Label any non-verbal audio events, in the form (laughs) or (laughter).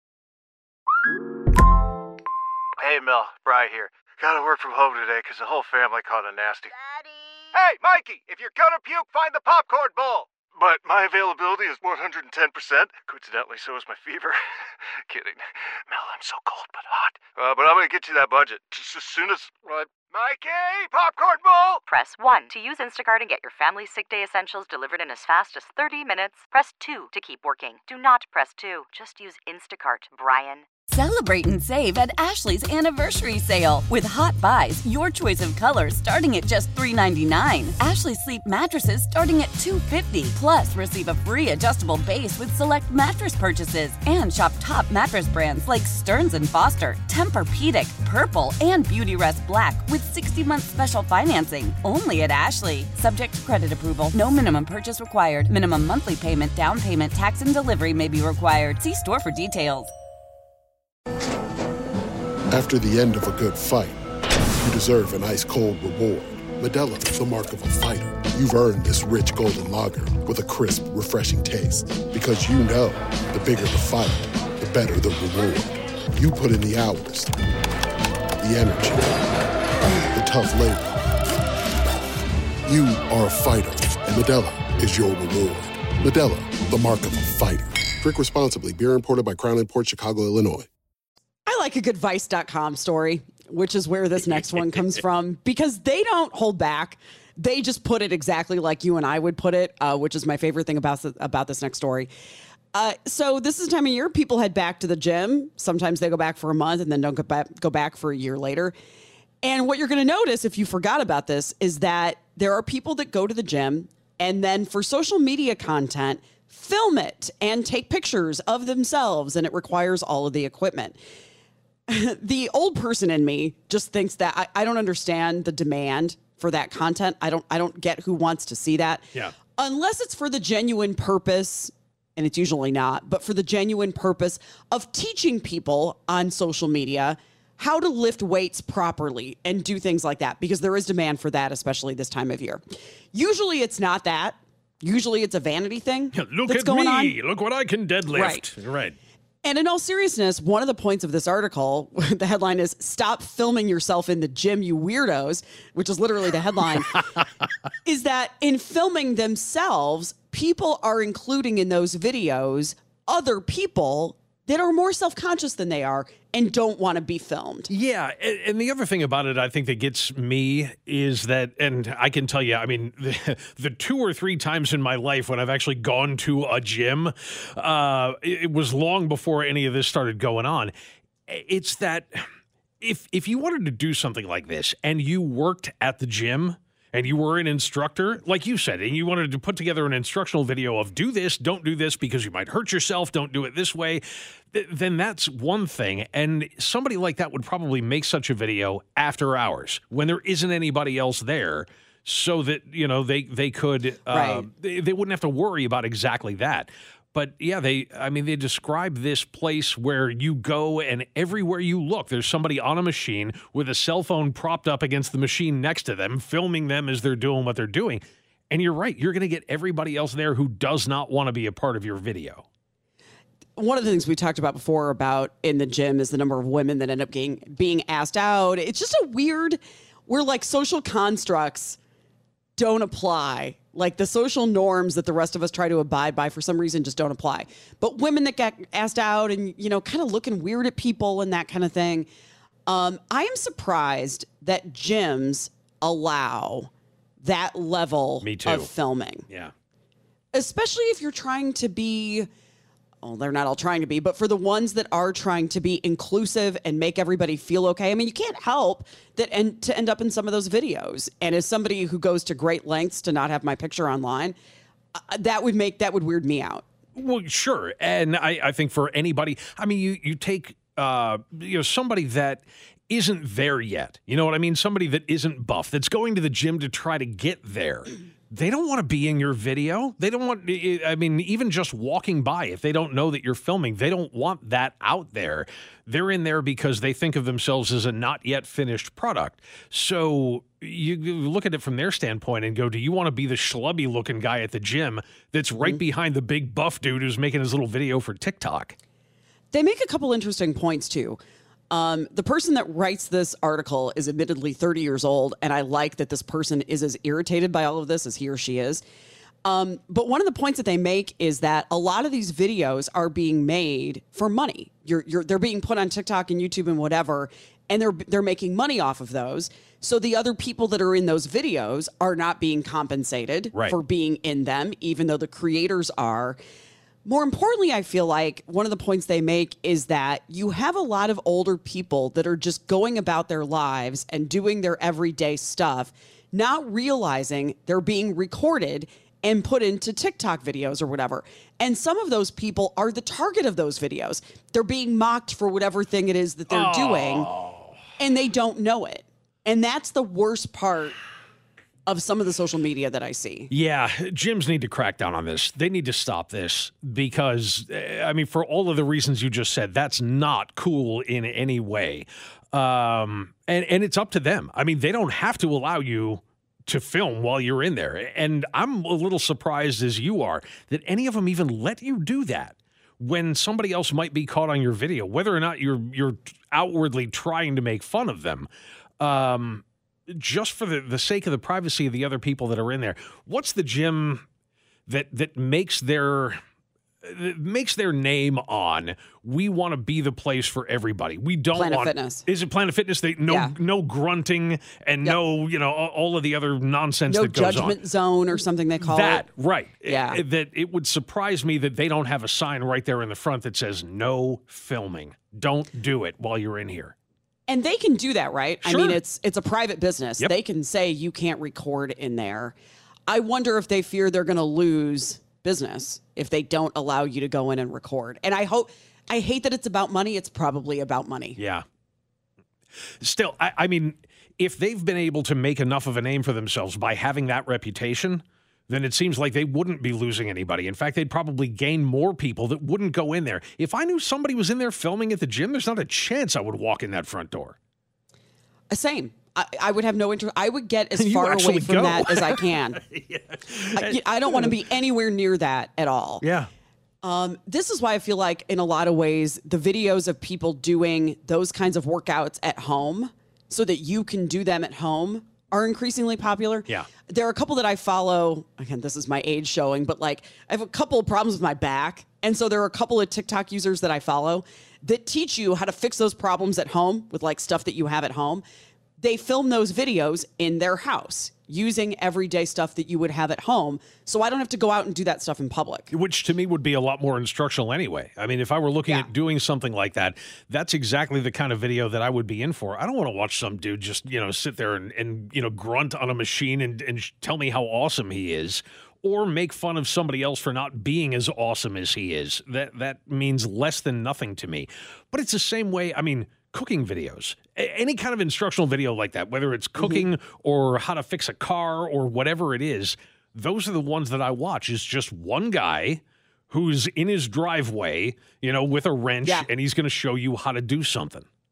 Hey, Mel, Bry here. Gotta work from home today because the whole family caught a nasty. Daddy! Hey, Mikey, if you're gonna puke, find the popcorn bowl! But my availability is 110%. Coincidentally, so is my fever. (laughs) Kidding. Mel, I'm so cold but hot. Uh, but I'm gonna get you that budget just as soon as. Uh, Mikey, popcorn bowl! Press 1 to use Instacart and get your family sick day essentials delivered in as fast as 30 minutes. Press 2 to keep working. Do not press 2. Just use Instacart, Brian. Celebrate and save at Ashley's anniversary sale with hot buys, your choice of colors starting at just $3.99. Ashley Sleep mattresses starting at $2.50. Plus, receive a free adjustable base with select mattress purchases and shop top mattress brands like Stearns and Foster, Tempur-Pedic, Purple, and Beautyrest Black with 60-month special financing. Only at Ashley. Subject to credit approval. No minimum purchase required. Minimum monthly payment, down payment, tax, and delivery may be required. See store for details. After the end of a good fight, you deserve an ice cold reward. Modelo is the mark of a fighter. You've earned this rich golden lager with a crisp, refreshing taste. Because you know the bigger the fight, the better the reward. You put in the hours, the energy, the tough labor. You are a fighter, and Modelo is your reward. Modelo, the mark of a fighter. Drink responsibly. Beer imported by Crown Port Chicago, Illinois. Like a good Vice.com story, which is where this next one comes (laughs) from, because they don't hold back. They just put it exactly like you and I would put it, uh, which is my favorite thing about, th- about this next story. Uh, so this is the time of year people head back to the gym. Sometimes they go back for a month and then don't go back, go back for a year later. And what you're going to notice if you forgot about this is that there are people that go to the gym and then for social media content, film it and take pictures of themselves, and it requires all of the equipment (laughs) the old person in me just thinks that I, I don't understand the demand for that content. I don't I don't get who wants to see that. Yeah. Unless it's for the genuine purpose, and it's usually not, but for the genuine purpose of teaching people on social media how to lift weights properly and do things like that because there is demand for that especially this time of year. Usually it's not that. Usually it's a vanity thing. Look that's at going me. on. Look what I can deadlift. Right. right. And in all seriousness, one of the points of this article, (laughs) the headline is Stop Filming Yourself in the Gym, You Weirdos, which is literally the headline, (laughs) is that in filming themselves, people are including in those videos other people that are more self conscious than they are and don't want to be filmed. Yeah, and, the other thing about it, I think that gets me is that, and I can tell you, I mean, (laughs) the, the two or three times in my life when I've actually gone to a gym, uh, it, it was long before any of this started going on. It's that if if you wanted to do something like this and you worked at the gym and you were an instructor, like you said, and you wanted to put together an instructional video of do this, don't do this because you might hurt yourself, don't do it this way, th- then that's one thing. And somebody like that would probably make such a video after hours when there isn't anybody else there. So that you know they they could uh, Right. they, they wouldn't have to worry about exactly that. But yeah, they I mean they describe this place where you go and everywhere you look, there's somebody on a machine with a cell phone propped up against the machine next to them, filming them as they're doing what they're doing. And you're right, you're going to get everybody else there who does not want to be a part of your video. one of the things we talked about before about in the gym is the number of women that end up getting being asked out. It's just a weird where like social constructs don't apply. Like the social norms that the rest of us try to abide by for some reason just don't apply. But women that get asked out and you know kind of looking weird at people and that kind of thing. Um, I am surprised that gyms allow that level Me too. of filming Yeah. especially if you're trying to be well they're not all trying to be but for the ones that are trying to be inclusive and make everybody feel okay i mean you can't help that and to end up in some of those videos and as somebody who goes to great lengths to not have my picture online uh, that would make that would weird me out Well, sure, and I, I think for anybody, I mean, you you take uh, you know somebody that isn't there yet. You know what I mean? Somebody that isn't buff, that's going to the gym to try to get there. They don't want to be in your video. They don't want. I mean, even just walking by, if they don't know that you're filming, they don't want that out there. They're in there because they think of themselves as a not yet finished product. So you look at it from their standpoint and go, do you want to be the schlubby looking guy at the gym that's right mm-hmm. behind the big buff dude who's making his little video for TikTok? they make a couple interesting points too. Um, the person that writes this article is admittedly 30 years old, and I like that this person is as irritated by all of this as he or she is. Um, but one of the points that they make is that a lot of these videos are being made for money. You're, you're, they're being put on TikTok and YouTube and whatever, and they're they're making money off of those. So the other people that are in those videos are not being compensated Right. for being in them, even though the creators are. More importantly, I feel like one of the points they make is that you have a lot of older people that are just going about their lives and doing their everyday stuff, not realizing they're being recorded and put into TikTok videos or whatever. And some of those people are the target of those videos. They're being mocked for whatever thing it is that they're doing, and they don't know it. And that's the worst part of some of the social media that I see. Yeah, gyms need to crack down on this. They need to stop this because, eh, I mean, for all of the reasons you just said, that's not cool in any way. Um, and and it's up to them. I mean, they don't have to allow you to film while you're in there. And I'm a little surprised as you are that any of them even let you do that when somebody else might be caught on your video, whether or not you're you're outwardly trying to make fun of them. Um, just for the, the sake of the privacy of the other people that are in there. What's the gym that that makes their that makes their name on we want to be the place for everybody. We don't Planet want Fitness. Is it Planet Fitness? They no Yeah. no grunting and no, you know, all- of the other nonsense No that goes on judgment zone or something they call that it. right Yeah. Eh, that it would surprise me that they don't have a sign right there in the front that says no filming don't do it while you're in here And they can do that, right? I mean, it's it's a private business. Yep. They can say you can't record in there. I wonder if they fear they're going to lose business if they don't allow you to go in and record. And I hope I hate that it's about money. It's probably about money. yeah still I, I mean if they've been able to make enough of a name for themselves by having that reputation then it seems like they wouldn't be losing anybody. In fact, they'd probably gain more people that wouldn't go in there. If I knew somebody was in there filming at the gym, there's not a chance I would walk in that front door. Uh, Same. I, I would have no interest. I would get as (laughs) far away from go. that as I can. (laughs) I, I don't want to be anywhere near that at all. Yeah. Um, this is why I feel like, in a lot of ways, the videos of people doing those kinds of workouts at home so that you can do them at home are increasingly popular. Yeah. There are a couple that I follow. Again, this is my age showing, but like I have a couple of problems with my back. And so there are a couple of TikTok users that I follow that teach you how to fix those problems at home with like stuff that you have at home. They film those videos in their house using everyday stuff that you would have at home. So I don't have to go out and do that stuff in public. Which to me would be a lot more instructional anyway. I mean, if I were looking at doing something like that, that's exactly the kind of video that I would be in for. I don't want to watch some dude just, you know, sit there and, and you know, grunt on a machine and, and tell me how awesome he is. Or make fun of somebody else for not being as awesome as he is. That that means less than nothing to me. But it's the same way. I mean, cooking videos, A- any kind of instructional video like that, whether it's cooking or how to fix a car or whatever it is, those are the ones that I watch. Is just one guy who's in his driveway, you know, with a wrench, Yeah. and he's going to show you how to do something.